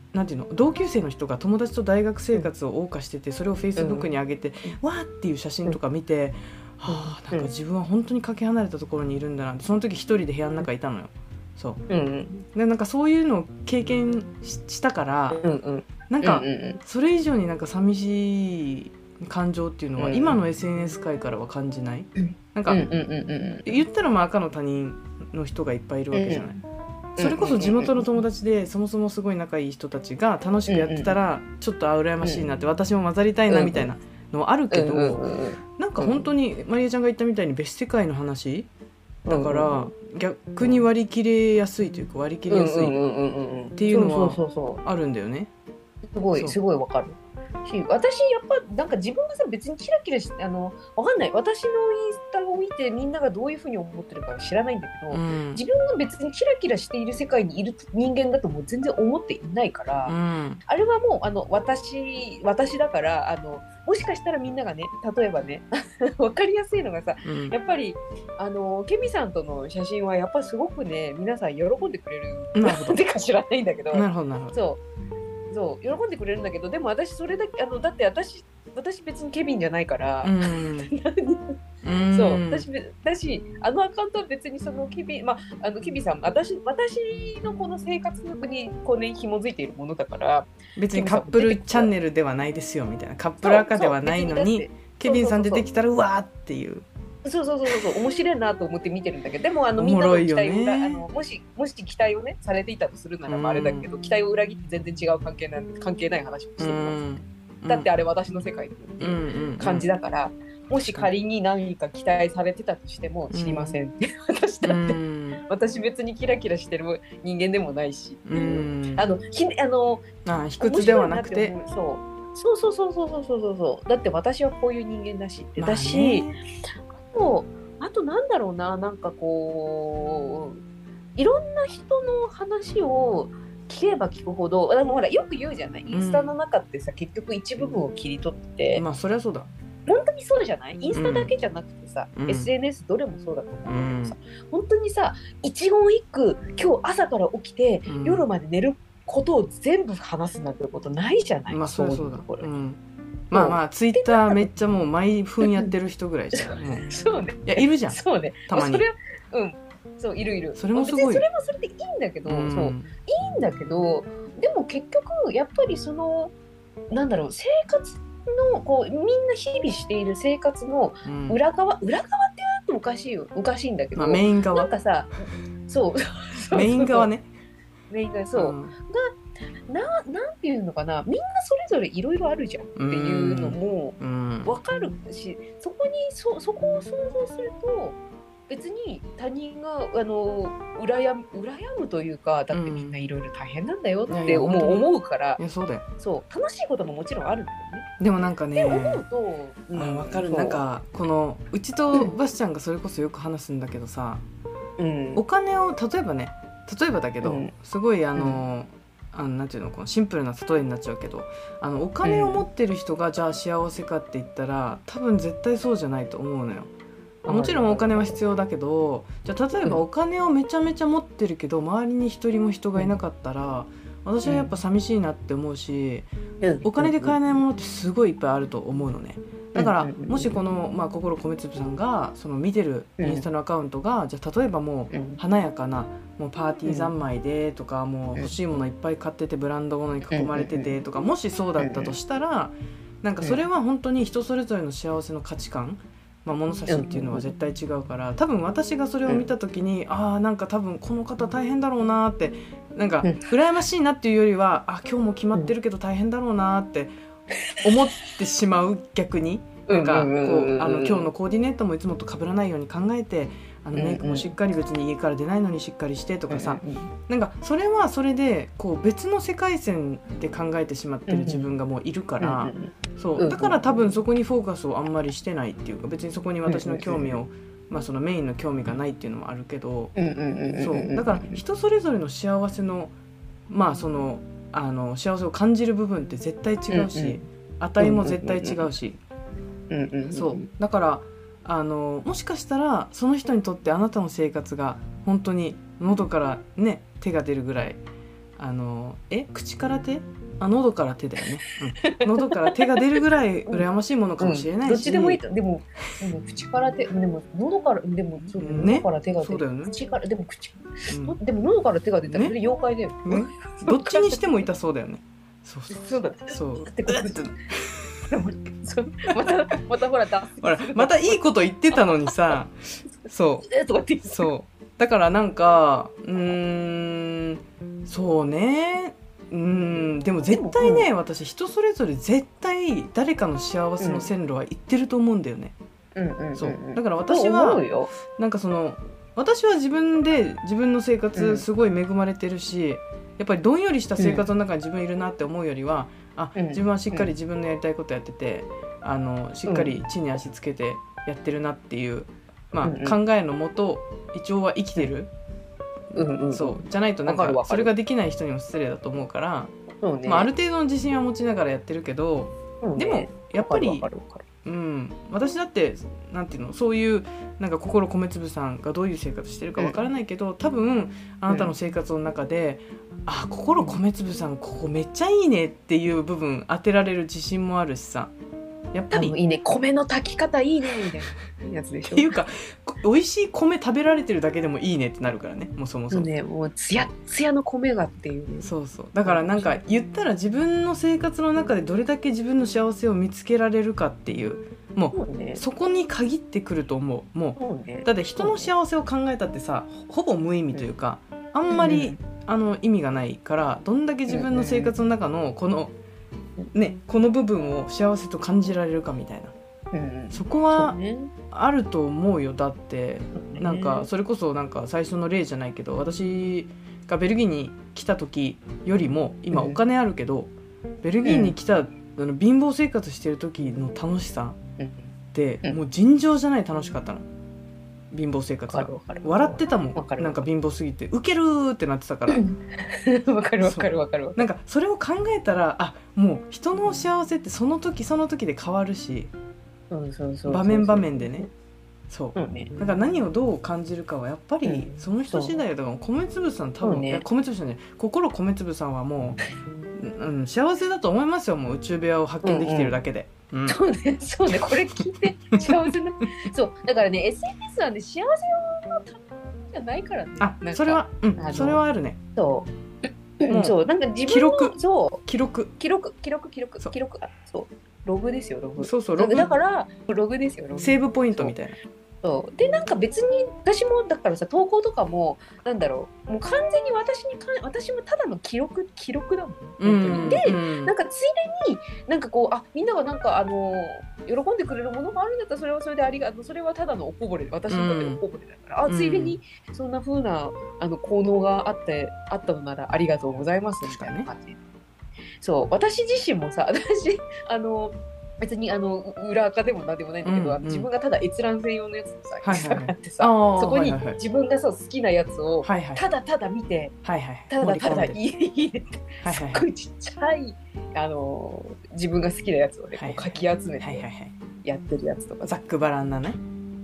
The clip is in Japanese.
なんていうの同級生の人が友達と大学生活を謳歌しててそれをフェイスブックに上げて、わーっていう写真とか見て、はあなんか自分は本当にかけ離れたところにいるんだなってその時一人で部屋の中いたのよ。そうんうでなんかそういうのを経験ししたからうんうんなんうかんうんそれ以上になんか寂しい感情っていうのはうん今の SNS 界からは感じない、うんなんうかんうんうんうん言ったらまあ赤の他人の人がいっぱいいるわけじゃない、それこそ地元の友達でそもそもすごい仲いい人たちが楽しくやってたらちょっとあ羨ましいなって私も混ざりたいなみたいなのはあるけうんうんどうんうんなんか本当にマリエちゃんが言ったみたいに別世界の話だかうんうんら逆に割り切れやすいというか割り切れやすうんいうんうんうんうんていうのはそうそうそうそうあるんだよね。すごそういすごいわかるし私やっぱなんか自分がさ別にキラキラしてあのわかんない私のインスタを見てみんながどういうふうに思ってるか知らないんだけど、うん自分が別にキラキラしている世界にいる人間だともう全然思っていないから、うんあれはもうあの私私だからあのもしかしたらみんながね例えばね わかりやすいのがさうんやっぱりあのケミさんとの写真はやっぱすごくね皆さん喜んでくれるなるほどなんでか知らないんだけど。なるほどなるほど。そうそう喜んでくれるんだけどでも私それだけあのだって私私別にケビンじゃないから、うん、そううん私べ私あのアカウントは別にそのケビンまああのケビンさん私私のこの生活にこうね紐づいているものだから別にカップルチャンネルではないですよみたいなカップル赤ではないのにケビンさん出てきたらうわーっていう。そうそうそうそうそう面白いなと思って見てるんだけどでもあのみんなおものろい期よ待ねを裏、あのもしもし期待をねされていたとするならばあれだけど、期待を裏切って全然違う関係ない関係ない話をしてるから、だってあれ私の世界っていううんうん感じだから、もし仮に何か期待されてたとしてもうん知りませんって、 私だうって、ん私別にキラキラしてる人間でもないし、うん、あのひあのあ卑屈ではなくて面白いなって思うそうそうそうそうそうそうそうそうだって私はこういう人間だしって、まあねだしあとあとなんだろうななんかこういろんな人の話を聞けば聞くほどでもほらよく言うじゃないインスタの中ってさ、結局一部分を切り取って、まあそりゃそうだ。本当にそうじゃないインスタだけじゃなくてさ、うん SNS どれもそうだと思ううんだけどんさ、本当にさ一言一句今日朝から起きて、うん夜まで寝ることを全部話すなんてことないじゃない、まあそりゃそうだとこ。うろんまあまあツイッターめっちゃもう毎分やってる人ぐらいじゃん。もういそうねやいるじゃん。そうねたまにそれはうんそういるいるそれもすごい別にそれはそれでいいんだけど、んそういいんだけどでも結局やっぱりそのなんだろう生活のこうみんな日々している生活のうん裏側、裏側って言うとおかしいよおかしいんだけど、まあメインな側んかさ、そう、そうメイン側。ね。メイン側、そう、な、なんていうのかな、みんなそれぞれいろいろあるじゃんっていうのも。うん。うんわかるし、そこに、そ、そこを想像すると。別に他人があの羨む羨むというかだってみんないろいろ大変なんだようんっいやいてや思本当うに思うからいやそうだよ。そう楽しいことももちろんあるんだよでもなんかね。ね。って思うと、うあわかるそうなんかこのうちとバスちゃんがそれこそよく話すんだけどさうんお金を例えばね例えばだけど、うんすごいあの、あのなんていうのこのシンプルな例えになっちゃうけどあのお金を持ってる人が、じゃあ幸せかって言ったら多分絶対そうじゃないと思うのよ。あもちろんお金は必要だけどじゃあ例えばうんお金をめちゃめちゃ持ってるけど周りに一人も人がいなかったら私はやっぱ寂しいなって思うし、うんお金で買えないものってすごいいっぱいあると思うのねだからうんうんうんうんもしこの、まあ、心米粒さんがその見てるインスタのアカウントが、じゃあ例えばもううん華やかなもうパーティー三昧でとか、もう欲しいものいっぱい買っててブランド物に囲まれててとか、もしそうだったとしたら、なんかそれは本当に人それぞれの幸せの価値観まあ、物差しっていうのは絶対違うから多分私がそれを見た時に、ああなんか多分この方大変だろうなーってなんかうん羨ましいなっていうよりはあ今日も決まってるけど大変だろうなーって思ってしまう逆になんかこうんうんうんうんうあの今日のコーディネートもいつもと被らないように考えてあのメイクもしっかり別に家から出ないのにしっかりしてとかさ、うんうんなんかそれはそれでこう別の世界線で考えてしまってる自分がもういるから、うんうんそうだから多分そこにフォーカスをあんまりしてないっていうか別にそこに私の興味を、まあ、そのメインの興味がないっていうのもあるけど、うんうんうんうんそうだから人それぞれの幸せのまあそのあの幸せを感じる部分って絶対違うし、うんうん値も絶対違うし、うんうんうんそうだからあのもしかしたらその人にとってあなたの生活が本当に喉からね手が出るぐらいあのえ口から手あ喉から手だよね、 うん、喉から手が出るぐらい羨ましいものかもしれないし、うんどっちでもいいとでもでも口から手でも喉からでもそううんね喉から手がそ出うだる、よね口からでも口うんのでも喉から手が出たらねそれ妖怪だよ、ねどっちにしても痛そうだよねそうそうそうだそうってことです そうまたまたほらだ ほらまたいいこと言ってたのに さそうえーとかって言ってそうだからなんかうーんそうねうーんでも絶対ね、私人それぞれ絶対誰かの幸せの線路は行ってると思うんだよね、うんうんうんんそうだからそう私思はうよなんかその私は自分で自分の生う活んすごい恵まれてるし、やっぱりどんよりした生活の中に自分いるなって思うよりは、あうん自分はしっかり自分のやりたいことやってて、あのしっかり地に足つけてやってるなっていう、まあ、うん考えのもと一応は生きてる、うんうんそうじゃないとなんわかかるわかるそれができない人にも失礼だと思うから、そうね、まあ、ある程度の自信は持ちながらやってるけどそうでねもやっぱわりか、るわかるわかるうん、私だってなんていうのそういうなんか心米粒さんがどういう生活してるかわからないけど、多分あなたの生活の中で、あ心米粒さんここめっちゃいいねっていう部分当てられる自信もあるしさやっぱ多り分いいね米の炊き方いいねみたいなやつでしっ ょていうかこ美味しい米食べられてるだけでもいいねってなるからねもうそもそそうも。ねもうつやっつやの米がっていうねそうそうだからなんか言ったら自分の生活の中でどれだけ自分の幸せを見つけられるかっていうもそうねうそこに限ってくると思うもそうねうだって人の幸せを考えたってさほぼ無意味というかあんまり、うんあの意味がないからどんだけ自分の生活の中のこの、ね、この部分を幸せと感じられるかみたいなうんうんそこそうはねあると思うよだってなんうかんそれこそなんか最初の例じゃないけど私がベルギーに来た時よりも今うおん金あるけど、ベルギーに来た、あの貧乏生活してる時の楽しさうんって、うんもう尋常じゃない楽しかったの貧乏生活わかがるわかる笑ってたもわかんるなんか貧乏すぎてウケるーってなってたからた わかるわかるわかるわかなんかそれを考えたらあもう人の幸せってその時その時で変わるしるうんそうそうそう場面場面でねそうそうねだから何をどう感じるかはやっぱりうんその人次第だから米粒さん多分、そうねいや米粒さんじゃない心米粒さんはもう、うんうん、幸せだと思いますよもう宇宙部屋を発見できてるだけで。うんそうね、そうね、これ聞いて幸 せな。そう、だからね、SNS はね、幸せのためじゃないからね。あなんかそれは、うんあのそれはあるねそう。もうそう、なんか自分の記録そ記録う、記録、記録、記録、そう記録、あ、そう。ログですよ、ログ。そうそうログだから、ログですよ、ログ。セーブポイントみたいなそうで、なんか別に、私も、だからさ、投稿とかも、なんだろう、もう完全に私にか、私もただの記録、記録だもん。うん本当にでなんかついでになんかこうあみんながなんかあの喜んでくれるものがあるんだったらそれはそれでありがとうそれはただのおこぼれ私にとってのおこぼれだから、うんあついでにそんな風なあの効能があってあったのならありがとうございますみたいな感じ、そう私自身もさ 私あの別にあの裏垢でも何でもないんだけど、うんあの自分がただ閲覧専用のやつをさ、はいはいはい買ってあさーそこにはいはいはい自分がさ好きなやつをはいはいただただ見てはいはいただただ盛り込んでいいねはいすはっいごいちっちゃい、あのー自分が好きなやつをね、はいこうかき集めはいはいはていやってるやつとかざさ、っくばらんなね